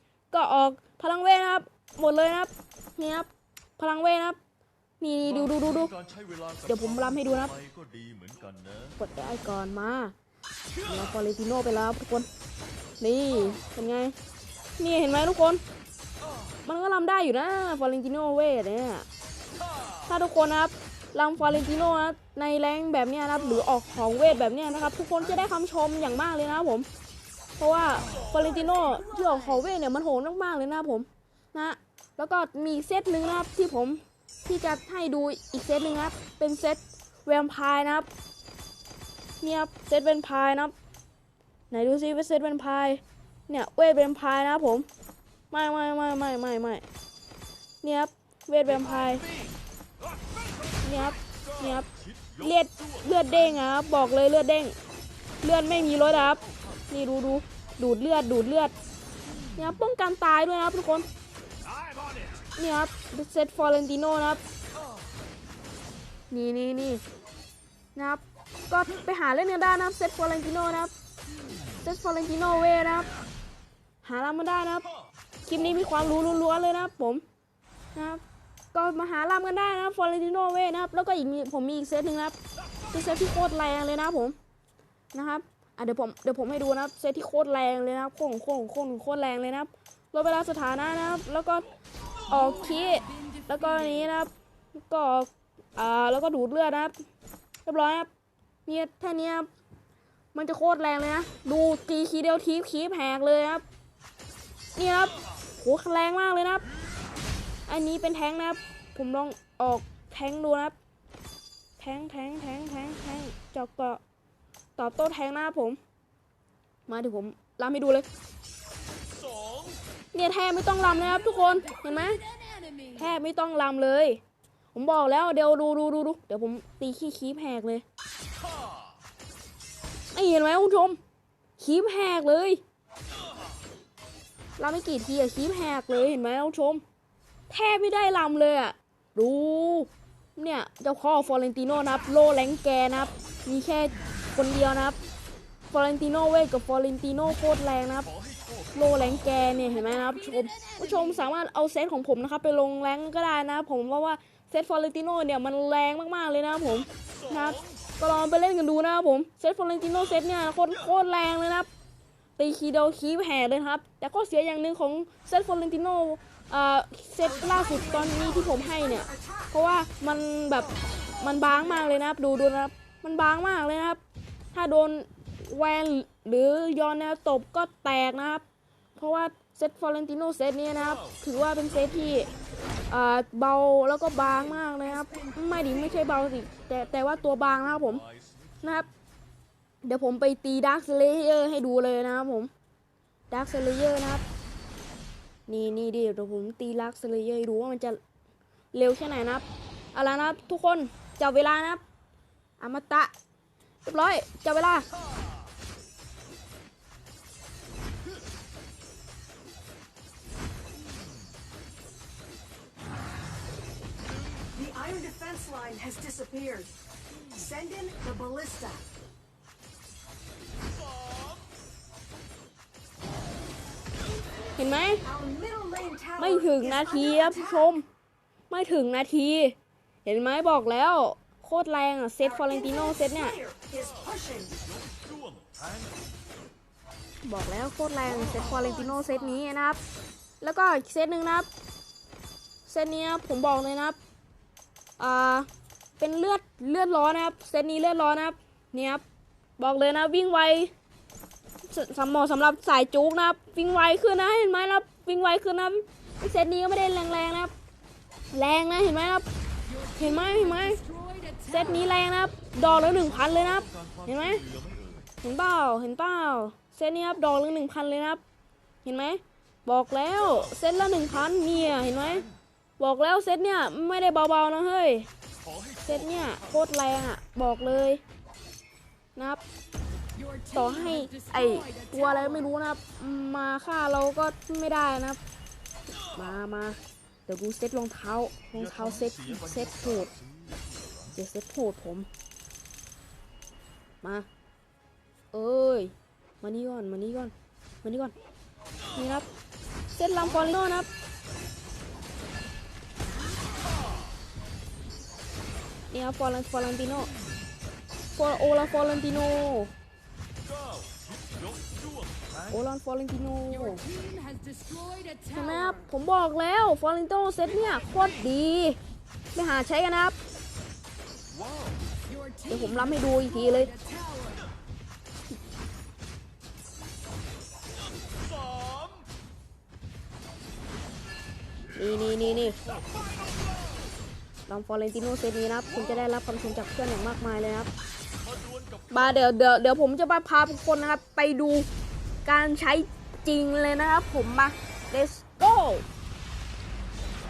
ก็ออกพลังเวนะครับ หมดเลยนะครับนี่ครับพลังเวทนะครับ นี่นี่ดูดูดูดูการใช้เวลากับเดี๋ยวผมรำให้ดูนะครับไปก็ดีเหมือนกันนะกดได้ก่อนมาเราฟอร์เรนติโนไปแล้วทุกคน นี่เป็นไง นี่เห็นไหมทุกคน มันก็รำได้อยู่นะฟอร์เรนติโนเวทเนี่ยถ้าทุกคนนะครับรำฟอร์เรนติโนนะในแรงแบบเนี้ยนะครับ หรือออกของเวทแบบเนี้ยนะครับ ทุกคนจะได้คำชมอย่างมากเลยนะครับผม เพราะว่าฟอร์เรนติโนที่ออกของเวทเนี่ยมันโหดมากๆเลยนะครับผม นะแล้วก็มีเซตหนึ่งนะครับที่ผมที่จะให้ดูอีกเซตหนึ่งนะครับ เป็นเซตแวมไพร์นะครับเนี่ยครับเซตแวมไพร์นะครับไหนดูซิว่าเซตแวมไพร์เนี่ยเวทแวมไพร์นะครับผมไม่ไม่ไม่ไม่ไม่ไม่เนี่ยครับเวทแวมไพร์เนี่ยครับเนี่ยครับเลือดเลือดเด้งอะครับบอกเลยเลือดเด้งเลือดไม่มีลดครับ นี่ดูดูดูดเลือดดูดเลือดเนี่ยป้องกันตายด้วยนะครับทุกคน นี่ครับเซตฟอร์เรนติโนนะครับ นี่นี่นี่นะครับ ก็ไปหาเล่นกันได้นะครับเซตฟอร์เรนติโนนะครับ เซตฟอร์เรนติโนเวนะครับ หาลำมาได้นะครับ คลิปนี้มีความรู้ล้วนๆเลยนะครับผม นะครับก็มาหาลำกันได้นะฟอร์เรนติโนเวนะครับ แล้วก็อีกมีผมมีอีกเซตหนึ่งนะครับเป็นเซตที่โคตรแรงเลยนะครับผมนะครับอะเดี๋ยวผมเดี๋ยวผมให้ดูนะครับเซตที่โคตรแรงเลยนะครับโคตรโคตรโคตรโคตรแรงเลยนะครับ ลดเวลาสถานะนะครับ แล้วก็ออกคีแล้วก็นี้นะครับ ก็อ่าแล้วก็ดูดเลือดนะครับ เรียบร้อยครับเนี่ยแค่เนี้ยครับมันจะโคตรแรงเลยนะ ดูตีคีเดียวทีคีแหกเลยครับ นี่ครับโหแรงมากเลยนะครับ อันนี้เป็นแทงนะครับ ผมลองออกแทงดูนะครับ แทงแทงแทงแทงแทงจอกต่อตอบโต้แทงนะครับผม มาถึงผมรำให้ดูเลย เนี่ยแทบไม่ต้องรำนะครับทุกคนเห็นไหมแทบไม่ต้องรำเลย ผมบอกแล้วเดี๋ยวดูดูดูดูเดี๋ยวผมตีขี้คีบแหกเลยไอ้เห็นไหมคุณผู้ชมคีบแหกเลยรำไม่กี่ทีอะคีบแหกเลยเห็นไหมคุณผู้ชม แทบไม่ได้รำเลยอะดูเนี่ยเจ้าข้อฟอร์เรนติโนนะครับโลแรงแกนะครับมีแค่คนเดียวนะครับฟอร์เรนติโนเวทกับฟอร์เรนติโนโคตรแรงนะครับ โลแรงแกเนี่ยเห็นไหมนะครับผู้ชมผู้ชมสามารถเอาเซตของผมนะครับไปลงแรงก็ได้นะครับผมเพราะว่าเซตฟอร์เรนติโนเนี่ยมันแรงมากๆเลยนะครับผมนะครับก็ลองไปเล่นกันดูนะครับผมเซตฟอร์เรนติโนเซตเนี่ยโคตรโคตรแรงเลยนะครับตีคีโดคีแห่เลยครับ แต่ข้อเสียอย่างหนึ่งของเซตฟอร์เรนติโน่เซตล่าสุดตอนนี้ที่ผมให้เนี่ย เพราะว่ามันแบบมันบางมากเลยนะครับดูดูนะครับ มันบางมากเลยนะครับ ถ้าโดนแวนหรือยอนแนวตบก็แตกนะครับ เพราะว่าเซตฟอร์เรนติโนเซตนี้นะครับ ถือว่าเป็นเซตที่อ่าเบาแล้วก็บางมากนะครับ ไม่ดิไม่ใช่เบาสิ แต่แต่ว่าตัวบางนะครับผมนะครับ เดี๋ยวผมไปตีดาร์คเลเยอร์ให้ดูเลยนะครับผมดาร์คเลเยอร์นะครับ นี่นี่ดิเดี๋ยวผมตีดาร์คเลเยอร์ให้ดูว่ามันจะเร็วแค่ไหนนะครับเอาละนะครับ ทุกคนจับเวลานะครับอมตะเรียบร้อยจับเวลา The iron defense line has disappeared. Send in the ballista. เห็นไหม Our middle lane tower ไม่ถึง is นาที under ครับผู้ช attack. มไม่ถึงนาที เห็นไหมบอกแล้ว โคตรแรงอะ เซตฟอร์เรนติโน Infinite เซตเนี่ย Slayer is pushing. ร่วงแทงบอกแล้วโคตรแรงเซตฟอร์เรนติโนเซตนี้นะครับ แล้วก็อีกเซตหนึ่งนะครับ เซตนี้นะครับผมบอกเลยนะครับ อ่าเป็นเลือดเลือดร้อนนะครับเซตนี้เลือดร้อนนะครับเนี่ยครับบอกเลยนะวิ่งไวสำหรับสำหรับสายจุกนะครับวิ่งไวขึ้นนะเห็นไหมครับวิ่งไวขึ้นนะเซตนี้ก็ไม่ได้แรงๆนะครับ แรงนะเห็นไหมครับ เห็นไหมเห็นไหมเซตนี้แรงนะครับ ดอกละหนึ่งพันเลยนะครับ เห็นไหมเหลือไม่เอ่ยเห็นเปล่าเห็นเปล่าเซตนี้ครับดอกละหนึ่งพันเลยนะครับ เห็นไหมบอกแล้วเซตละหนึ่งพันเนี่ยเห็นไหม บอกแล้วเซตเนี่ยไม่ได้เบาๆนะเฮ้ย เซตเนี่ยโคตรแรงอะ บอกเลยนะครับต่อให้ไอตัวอะไรไม่รู้นะครับ มาฆ่าเราก็ไม่ได้นะครับ มามาเดี๋ยวกูเซตรองเท้ารองเท้าเซตเซตโหดเดี๋ยวเซตโหดผม มา เอ้ย มานี่ก่อน มานี่ก่อน มานี่ก่อน นี่นะครับ เซตลัมฟอร์ลิโนนะครับ นี่ครับฟอร์ลันฟอร์ลันติโนฟอร์โอลาฟอร์ลันติโนโอลานฟอร์ลันติโนนไหมครับผมบอกแล้วฟอร์ลันติโนเซตเนี่ยโคตรดีไปหาใช้กันนะครับ เดี๋ยวผมรับให้ดูอีกทีเลย a tower. สามนี่นี่นี่ ลองฟอร์เรนติโนเซนีนะครับ คุณจะได้รับคำชมจากเพื่อนอย่างมากมายเลยครับมาดวลกับมาเดี๋ยวเดี๋ยวเดี๋ยวผมจะมาพาทุกคนนะครับ ไปดูการใช้จริงเลยนะครับผมมา let's go